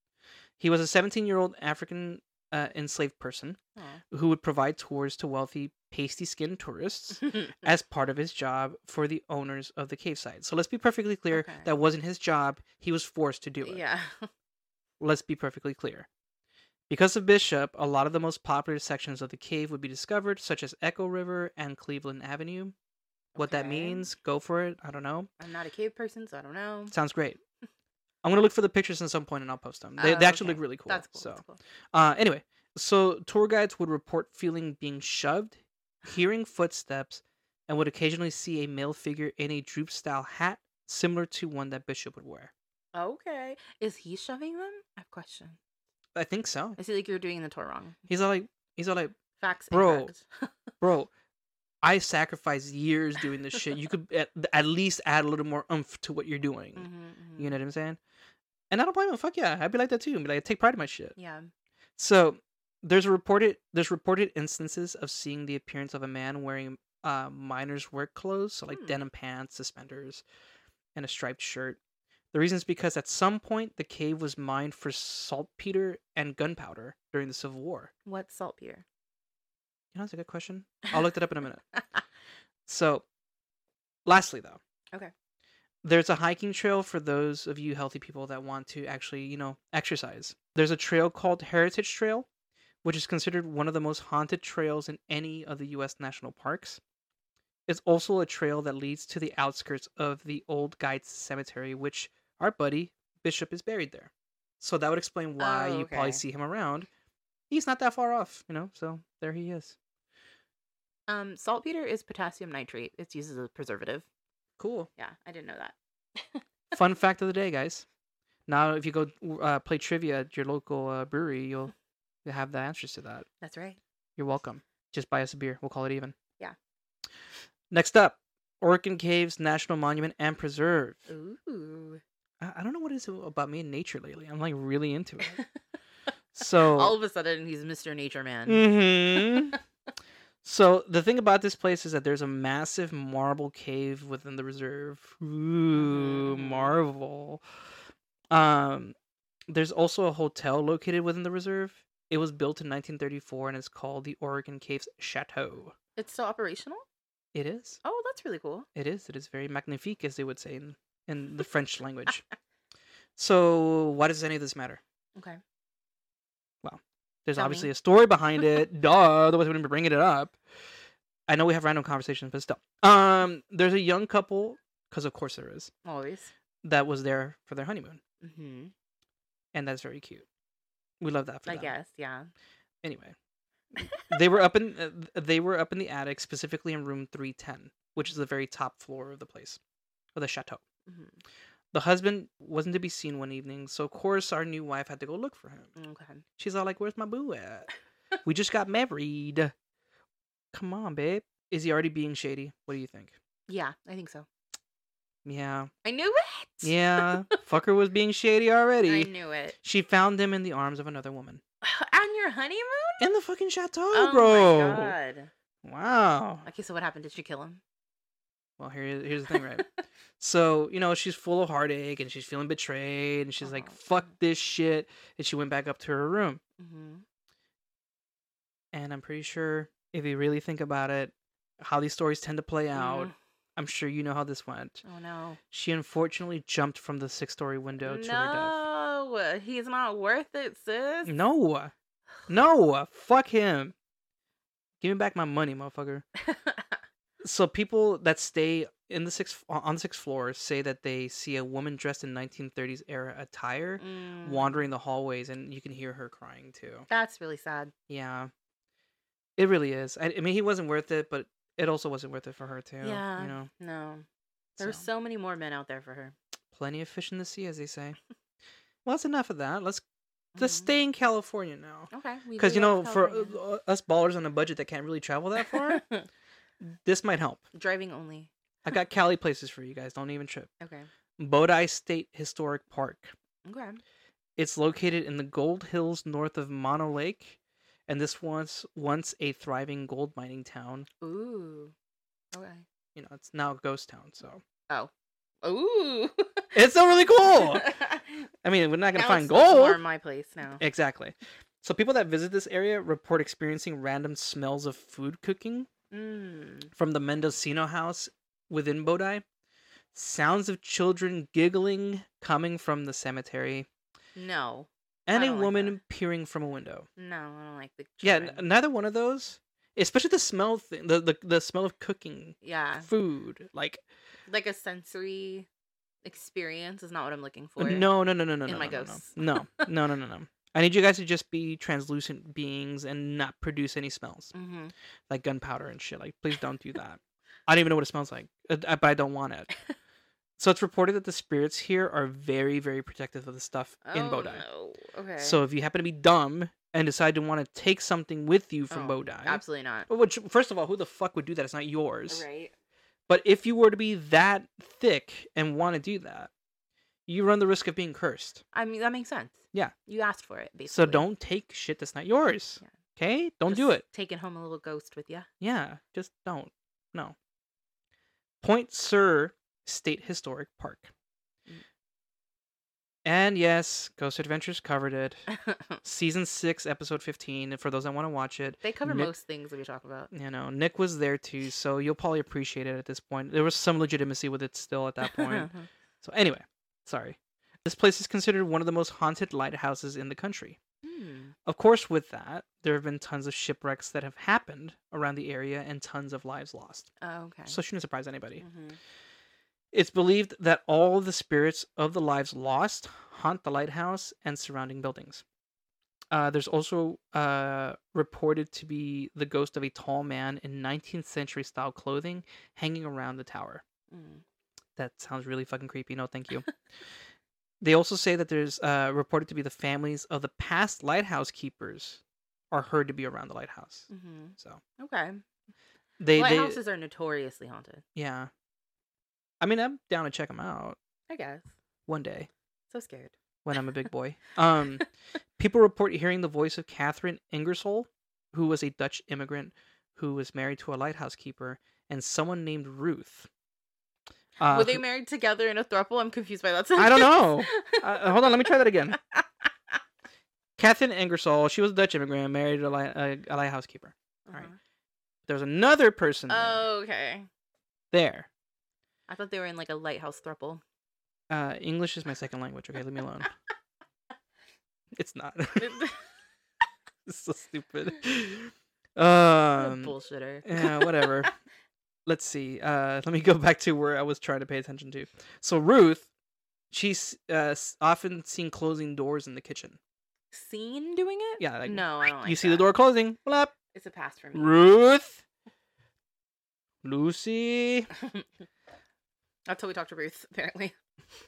He was a 17 year old African uh, enslaved person Aw. who would provide tours to wealthy, pasty skinned tourists as part of his job for the owners of the cave site. So, let's be perfectly clear Okay. that wasn't his job. He was forced to do it yeah. let's be perfectly clear. Because of Bishop, a lot of the most popular sections of the cave would be discovered, such as Echo River and Cleveland Avenue. What that Okay. means, go for it. I don't know. I'm not a cave person, so I don't know. Sounds great. I'm gonna look for the pictures at some point and I'll post them. They, Oh, they actually okay. look really cool. That's cool. So, That's cool. Uh, anyway, so tour guides would report feeling being shoved, hearing footsteps, and would occasionally see a male figure in a droop style hat similar to one that Bishop would wear. Okay. Is he shoving them? I have a question. I think so. I see like you're doing the tour wrong. He's all like, he's all like, Facts. Bro. incorrect. bro i sacrificed years doing this shit you could at, at least add a little more oomph to what you're doing Mhm, mhm. you know what i'm saying and i don't blame him fuck yeah i'd be like that too and be like I take pride in my shit Yeah. so there's a reported there's reported instances of seeing the appearance of a man wearing uh miner's work clothes so like Hmm. denim pants suspenders and a striped shirt the reason is because at some point the cave was mined for saltpeter and gunpowder during the civil war What's salt here? you know that's a good question i'll look that up in a minute So, lastly, though. Okay. There's a hiking trail for those of you healthy people that want to actually, you know, exercise. There's a trail called Heritage Trail, which is considered one of the most haunted trails in any of the U.S. national parks. It's also a trail that leads to the outskirts of the Old Guides Cemetery, which our buddy Bishop is buried there. So that would explain why Oh, you probably okay. see him around. He's not that far off, you know, so there he is. Um, saltpeter is potassium nitrate. It's used as a preservative. Cool. Yeah, I didn't know that. fun fact of the day, guys. Now, if you go uh, play trivia at your local uh, brewery, you'll you'll have the answers to that. That's right. You're welcome. Just buy us a beer. We'll call it even. Yeah. Next up, Orkin Caves National Monument and Preserve. Ooh. I, I don't know what it is about me and nature lately. I'm like really into it. So All of a sudden, he's Mr. Nature Man. hmm so the thing about this place is that there's a massive marble cave within the reserve. Ooh, Mhm. marvel. Um, there's also a hotel located within the reserve. It was built in 1934 and it's called the Oregon Caves Chateau. It's still operational. It is. Oh, that's really cool. It is. It is very magnifique, as they would say in, in the French language. so why does any of this matter? Okay. There's Tell obviously me. a story behind it. Duh. Otherwise, we wouldn't be bringing it up. I know we have random conversations, but still. Um, there's a young couple, because of course there is, Always. that was there for their honeymoon, Mm-hmm. and that's very cute. We love that for I them. guess. Yeah. Anyway, they were up in uh, they were up in the attic, specifically in room 310. which is the very top floor of the place, of the chateau. Mhm. The husband wasn't to be seen one evening, so of course our new wife had to go look for him. Okay. She's all like, "Where's my boo at? we just got married. Come on, babe. Is he already being shady? What do you think? Yeah, I think so. Yeah, I knew it. yeah. Fucker was being shady I already. knew it. She found him in the arms of another woman On your honeymoon? in the fucking chateau, my bro. God. Wow. Oh, Okay, so what happened? Did she kill him? Well, here here's the thing, right? so you know she's full of heartache and she's feeling betrayed, and she's like, Aw. "Fuck this shit," and she went back up to her room. hmm And I'm pretty sure if you really think about it, how these stories tend to play out, I'm sure you know how this went. Mm-hmm. Oh no. She unfortunately jumped from the six story window to her No, he's not worth it, sis. death. No, no, fuck him. Give me back my money, motherfucker. So people that stay in the sixth on the sixth floor say that they see a woman dressed in 1930s era attire Mm, wandering the hallways, and you can hear her crying too. That's really sad. Yeah, it really is. I, I mean, he wasn't worth it, but it also wasn't worth it for her too. Yeah. you know, No, there's so. so many more men out there for her. plenty of fish in the sea, as they say. well, that's enough of that. Let's let's Mhm. stay in California now, Okay. we because do you know, love for California. uh, us ballers on a budget that can't really travel that far, this might help. driving only. I got Cali places for you guys. Don't even trip. Okay. Bodai State Historic Park. Okay. It's located in the Gold Hills north of Mono Lake, and this was once a thriving gold mining town. Ooh. Okay. You know, it's now a ghost town, so Ooh. it's still really cool. I mean, we're not gonna find gold. my place now. Exactly. So people that visit this area report experiencing random smells of food cooking Mm. from the Mendocino house within Bodai. Sounds of children giggling coming from the cemetery, No. and I a don't like woman that. peering from a window. No, I don't like the. Yeah, children. n- neither one of those, especially the smell thing, the, the the smell of cooking yeah. food. Like Like a sensory experience is not what I'm looking for. no, no, no, no, no, no, my no, no, no. ghosts. No, no, no, no, no. I need you guys to just be translucent beings and not produce any smells Mm-hmm. like gunpowder and shit. Like, please don't do that. I don't even know what it smells like, uh, uh, but I don't want it. So it's reported that the spirits here are very, very protective of the stuff in Bodai. Oh, No. Okay. So if you happen to be dumb and decide to want to take something with you from Oh, Bodai, absolutely not. which first of all, who the fuck would do that? It's not yours. Right. But if you were to be that thick and want to do that, you run the risk of being cursed. I mean that makes sense. Yeah. You asked for it, basically. So don't take shit that's not yours. Yeah. Okay? Don't do Just it. Taking home a little ghost with you. Yeah, just don't. No. Point Sur State Historic Park. Mm. And yes, Ghost Adventures covered it. Uh. Season 6, episode 15. For those that want to watch it, they cover Nick- most things that we talk about. you know, Nick was there too, so you'll probably appreciate it at this point. There was some legitimacy with it still at that point. So anyway, sorry. This place is considered one of the most haunted lighthouses in the country. hmm. Of course, with that, there have been tons of shipwrecks that have happened around the area and tons of lives lost. Oh, okay. So it shouldn't surprise anybody. Mhm. It's believed that all the spirits of the lives lost haunt the lighthouse and surrounding buildings. Uh, there's also uh, reported to be the ghost of a tall man in 19th century style clothing hanging around the tower. Mm. That sounds really fucking creepy. No, thank you. they also say that there's uh, reported to be the families of the past lighthouse keepers are heard to be around the lighthouse. Mhm. So Okay. they, Lighthouses are notoriously haunted. they yeah. I mean, I'm down to check them out I guess. one day So scared. when I'm a big boy. Um, people report hearing the voice of Catherine Ingersoll, who was a Dutch immigrant who was married to a lighthouse keeper, and someone named Ruth. Uh, Were they who- married together in a throuple? I'm confused by that. I don't know. sentence. uh, hold on, let me try that again. Catherine Ingersoll, she was a Dutch immigrant, married a, light, a, a lighthouse keeper. All right. Uh-huh. There's another person there- Oh, okay. there. I thought they were in like a lighthouse throuple. Uh, English is my second language. Okay, leave me alone. it's not. it's so stupid. Oh, Um, bullshitter. yeah, whatever. Let's see. Uh, let me go back to where I was trying to pay attention to. So Ruth, she's uh, s- often seen closing doors in the kitchen. Seen doing it? Yeah, like no, I don't like you see the that. door closing. Blap. It's a pass for me. Ruth. Lucy. That's how we talk to Ruth, apparently.